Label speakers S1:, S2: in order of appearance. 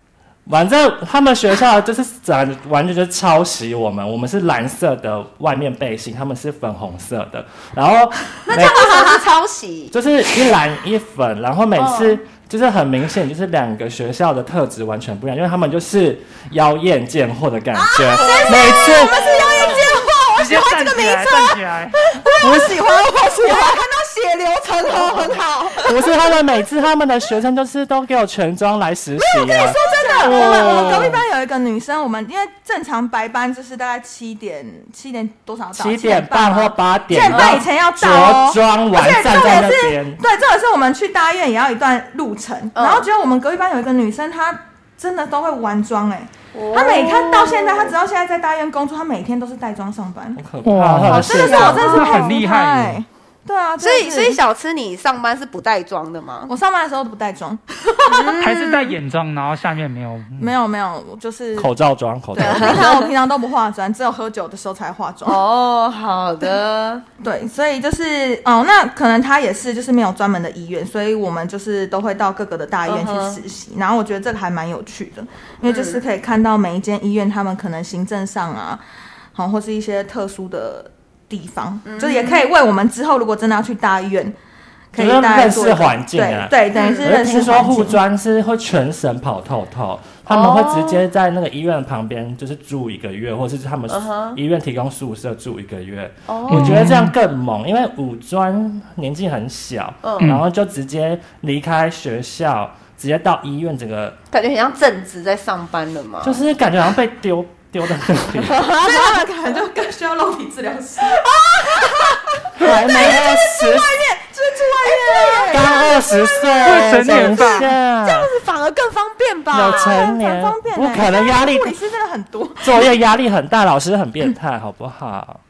S1: 反正他们学校就是完完全就是抄袭我们，我们是蓝色的外面背心，他们是粉红色的，然后那
S2: 为什么是抄袭？
S1: 就是一蓝一粉，然后每次
S3: 哦
S2: 嗯
S1: 就是很明显，就是两个学校的特质完全不一样，因为他们就是妖艳贱货的感觉。
S3: 啊
S1: 每次
S2: 是妖艳贱货，我
S4: 直接站起来，哎站起来，
S2: 不喜欢，我喜欢，看到血流成河，很好。
S1: 不是他们，每次他们的学生就是都给我全装来实习啊。
S3: 说真的，我们我
S1: 哦
S3: 们隔壁班有一个女生，我们因为正常白班就是大概七点七点多少到
S1: 七点半
S3: 吗
S1: 或八点，
S3: 七点半
S1: 然后
S3: 以前要到哦
S1: 着装
S3: 而且
S1: 完站
S3: 重
S1: 在
S3: 点
S1: 那
S3: 是，
S1: 边。
S3: 对，重点是我们去大医院也要一段路程，
S2: 嗯
S3: 然后结果我们隔壁班有一个女生，她真的都会玩妆哎、
S2: 哦
S3: 她每她到现在，她直到现在在大医院工作，她每天都是带妆上班，
S1: 很可怕，
S4: 哇
S1: 他们
S3: 真
S1: 现
S3: 的是我
S1: 场
S3: 真的是
S4: 那
S3: 佩服
S4: 很厉
S3: 她
S4: 害
S3: 哎对啊，
S2: 所以，
S3: 真的是
S2: 所以小吃你上班是不带妆的吗？
S3: 我上班的时候都不带妆，
S1: 嗯
S2: 嗯
S4: 还是戴眼妆，然后下面没有。
S3: 没有没有，我就是
S1: 口罩装口罩
S3: 对，
S1: 装。
S3: 平常我平常都不化妆，只有喝酒的时候才化妆。
S2: 哦，好的，
S3: 对，所以就是哦，那可能他也是就是没有专门的医院，所以我们就是都会到各个的大医院去
S2: 嗯哼
S3: 实习。然后我觉得这个还蛮有趣的，因为就是可以看到每一间医院他们可能行政上啊，好、或是一些特殊的地方，就是也可以为我们之后如果真的要去大医院，可以
S1: 就是
S3: 大家
S1: 认
S3: 做
S1: 识
S3: 一个
S1: 环境啊
S3: 对对，等于是
S1: 我
S3: 认识
S1: 听说
S3: 环
S1: 护
S3: 境。
S1: 专是会全省跑透透，他们会直接在那个医院旁边就是住一个月，或是他们
S2: 嗯哼
S1: 医院提供宿舍住一个月。
S2: 哦
S1: 我觉得这样更猛，因为五专年纪很小，
S2: 嗯
S1: 然后就直接离开学校，直接到医院，整个
S2: 感觉很像正职在上班了嘛。
S1: 就是感觉好像被丢丢到那里，
S3: 所以他们可能就更需要肉体治疗师，
S1: 还没二十，哎啊
S3: 就是
S1: 刚二十岁，
S4: 会成年吧
S1: 吧？
S2: 是反而更方便
S1: 有
S2: 吧
S1: 成
S3: 很
S1: 年
S3: 方便，
S1: 不
S3: 欸
S1: 可能，压力
S3: 护理师真的很多。
S1: 作业压力很大，老师很变态，好不好？